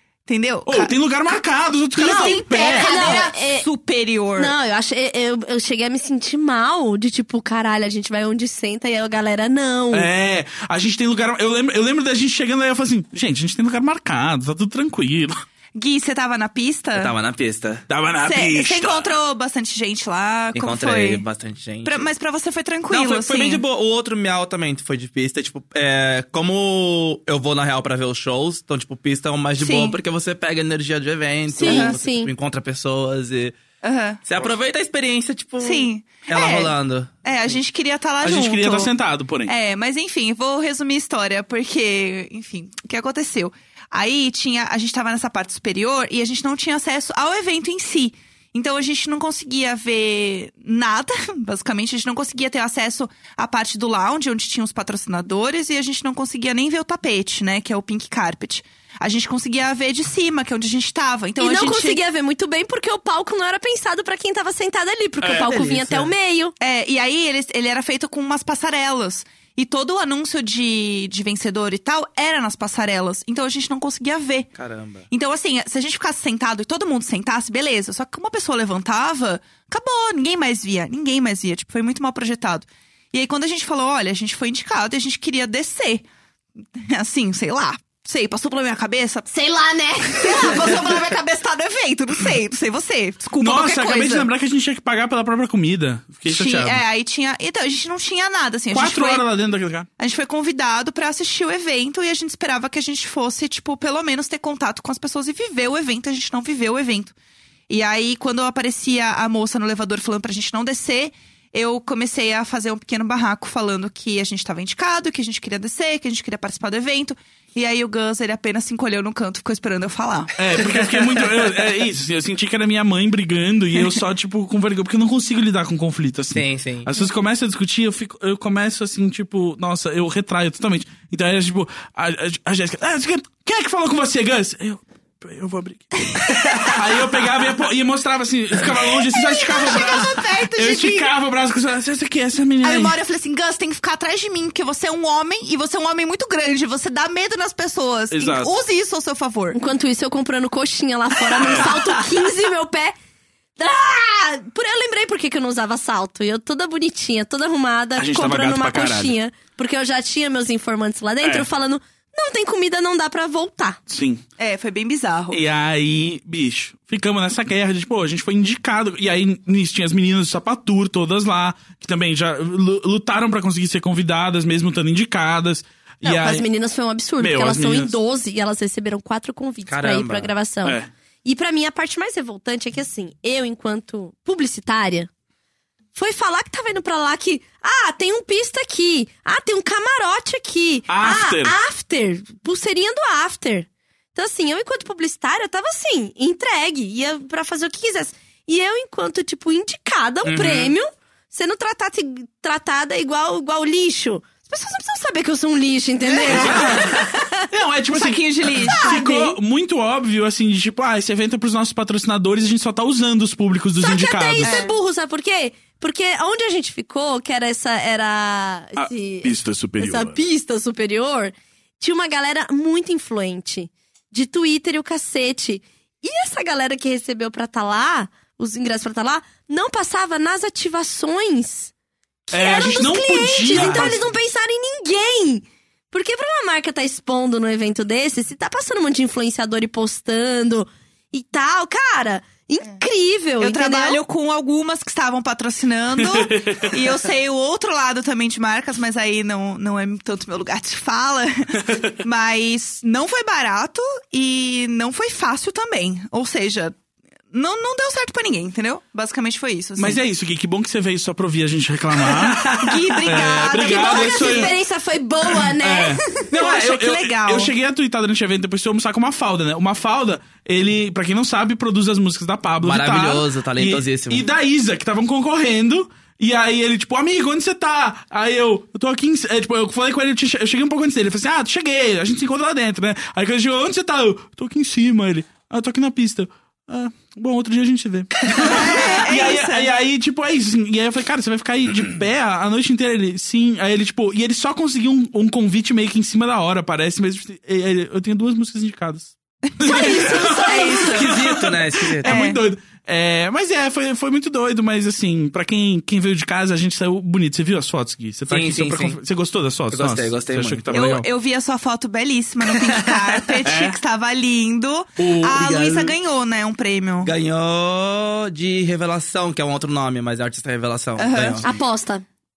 entendeu? Ô, Ca- tem lugar marcado, os outros caras pista estão em em pé, pé. Não, cadeira é- superior. Não, eu acho. Eu, eu cheguei a me sentir mal de tipo, caralho, a gente vai onde senta e a galera não. É, a gente tem lugar. Eu lembro, eu lembro da gente chegando aí, eu falei assim, gente, a gente tem lugar marcado, tá tudo tranquilo. Gui, você tava na pista? Eu Tá. tava na pista. Tava na Você pista. encontrou bastante gente lá? Como Encontrei foi? bastante gente. Pra- mas pra você foi tranquilo, Não, foi, foi assim. bem de boa. O outro miau também foi de pista. Tipo, é, como eu vou, na real, pra ver os shows, então, tipo, pista é o mais de Sim. boa, porque você pega energia de evento, Sim, né? você sim. tipo, encontra pessoas e. Aham. Você aproveita a experiência, tipo. Sim. Ela É. rolando. É, a gente queria estar lá A junto. gente queria estar tá sentado, porém. É, mas enfim, vou resumir a história, porque, enfim, o que aconteceu? Aí tinha, a gente tava nessa parte superior e a gente não tinha acesso ao evento em si. Então a gente não conseguia ver nada, basicamente, a gente não conseguia ter acesso à parte do lounge, onde tinha os patrocinadores, e a gente não conseguia nem ver o tapete, né? Que é o pink carpet. A gente conseguia ver de cima, que é onde a gente tava. Então e a não gente. conseguia ver muito bem porque o palco não era pensado pra quem tava sentado ali, porque É, o palco vinha delícia. até o meio. É, e aí ele, ele era feito com umas passarelas. E todo o anúncio de, de vencedor e tal era nas passarelas. Então a gente não conseguia ver. Caramba. Então, assim, se a gente ficasse sentado e todo mundo sentasse, beleza. Só que uma pessoa levantava, acabou, ninguém mais via, ninguém mais via. Tipo, foi muito mal projetado. E aí, quando a gente falou, olha, a gente foi indicado e a gente queria descer. Assim, sei lá. Sei, passou pela minha cabeça. Sei lá, né? Sei lá, passou pela minha cabeça, tá no evento. Não sei, não sei você. Desculpa qualquer Nossa, coisa. acabei de lembrar que a gente tinha que pagar pela própria comida. Fiquei Tinha- chateado. É, aí tinha. Então, a gente não tinha nada, assim. A gente Quatro foi- horas lá dentro daquele cara. A gente foi convidado pra assistir o evento e a gente esperava que a gente fosse, tipo, pelo menos ter contato com as pessoas e viver o evento. A gente não viveu o evento. E aí, quando aparecia a moça no elevador falando pra gente não descer, eu comecei a fazer um pequeno barraco falando que a gente tava indicado, que a gente queria descer, que a gente queria participar do evento. E aí o Gus, ele apenas se encolheu no canto, ficou esperando eu falar. É, porque eu fiquei muito. eu- é isso, assim, eu senti que era minha mãe brigando e eu só, tipo, com vergonha. Porque eu não consigo lidar com conflito, assim. Sim, sim. As pessoas começam a discutir, eu, fico, eu começo assim, tipo, nossa, eu retraio totalmente. Então era tipo, a, a, a Jéssica, ah, você quer- quem é que falou com você, Gus? Eu, eu vou abrir. aqui." Aí eu pegava e, apo- e mostrava assim, eu ficava longe, assim, só esticava o braço. perto de Eu mim. esticava o braço com essa, essa aqui, essa menina. Aí aí." uma hora eu falei assim, Gus, tem que ficar atrás de mim, porque você é um homem e você é um homem muito grande, você dá medo nas pessoas. Exato. Use isso ao seu favor. Enquanto isso, eu comprando coxinha lá fora, num salto 15, meu pé. Ah! Por eu lembrei por que que eu não usava salto. E eu toda bonitinha, toda arrumada, A gente tava comprando gato uma pra caralho. coxinha. Porque eu já tinha meus informantes lá dentro É. falando: não tem comida, não dá pra voltar. Sim. É, foi bem bizarro. E aí, bicho, ficamos nessa guerra de, pô, a gente foi indicado. E aí, nisso, tinha as meninas do Sapatur, todas lá, que também já lu- lutaram pra conseguir ser convidadas, mesmo estando indicadas. Não, e com aí, as meninas foi um absurdo, Meu, porque elas as estão em meninas- 12 e elas receberam quatro convites pra ir Caramba. pra gravação. É. E pra mim, a parte mais revoltante é que, assim, eu, enquanto publicitária, foi falar que tava indo pra lá que, ah, tem um pista aqui, ah, tem um camarote aqui, After. ah, after, pulseirinha do after. Então, assim, eu, enquanto publicitária, eu tava assim, entregue, ia pra fazer o que quisesse. E eu, enquanto, tipo, indicada a Uhum. um prêmio, sendo tratada, tratada igual, igual lixo. As pessoas não precisam saber que eu sou um lixo, entendeu? Não, é tipo assim. saquinho de lixo. Ficou muito óbvio, assim, de tipo, ah, esse evento é pros nossos patrocinadores, a gente só tá usando os públicos dos Só que até indicados. isso é burro, sabe por quê? Porque onde a gente ficou, que era essa. Era. A esse- pista superior. essa pista superior, tinha uma galera muito influente. De Twitter e o cacete. E essa galera que recebeu pra tá lá, os ingressos pra tá lá, não passava nas ativações. é, a gente não Antes, podia. então eles não pensaram em ninguém. Porque pra uma marca tá expondo num evento desse, se tá passando um monte de influenciador e postando e tal, cara, incrível, Eu entendeu? trabalho com algumas que estavam patrocinando. e eu sei o outro lado também de marcas, mas aí não, não é tanto meu lugar de fala. mas não foi barato e não foi fácil também. Ou seja, não, não deu certo pra ninguém, entendeu? Basicamente foi isso. assim. Mas é isso, Gui. Que bom que você veio só pra ouvir a gente reclamar. Gui, obrigada. Que bom obrigado, que essa é isso aí. Então, É. experiência foi boa, né? Não, Poxa, eu, que eu- legal. Eu, cheguei a twittar durante o evento, depois fui almoçar com uma falda, né? Uma falda, ele, pra quem não sabe, produz as músicas da Pablo. Maravilhoso, Vittar, talentosíssimo. E, e da Isa, que estavam concorrendo. E aí ele, tipo, amigo, onde você tá? Aí eu, eu tô aqui em. é, tipo, eu falei com ele, eu tinha che- eu cheguei um pouco antes dele. Ele falou assim: ah, cheguei, a gente se encontra lá dentro, né? Aí quando ele chegou, onde você tá? Eu, tô aqui em cima. Ele, ah, eu tô aqui na pista. Ah, bom, outro dia a gente se vê. É e, aí, e aí, tipo, é isso. E aí eu falei, cara, você vai ficar aí de pé a a noite inteira? Ele, sim. Aí ele, tipo, e ele só conseguiu um, um convite meio que em cima da hora, parece, mas tipo, ele- eu tenho duas músicas indicadas. É isso. Esquisito, né? Esquisito. É, É. muito doido. É, mas é, foi, foi muito doido, mas assim, pra quem, quem veio de casa, a gente saiu bonito. Você viu as fotos, Gui? Você tá Sim, aqui só sim, pra sim. confer- Você gostou das fotos? Eu gostei, Nossa, gostei Você muito. achou que tava Eu, legal? É. eu vi a sua foto belíssima no Pink Carpet, que estava lindo. a obrigado. Luísa ganhou, né, um prêmio. Ganhou de Revelação, que é um outro nome, mas é artista Revelação. Ganhou. Aposta.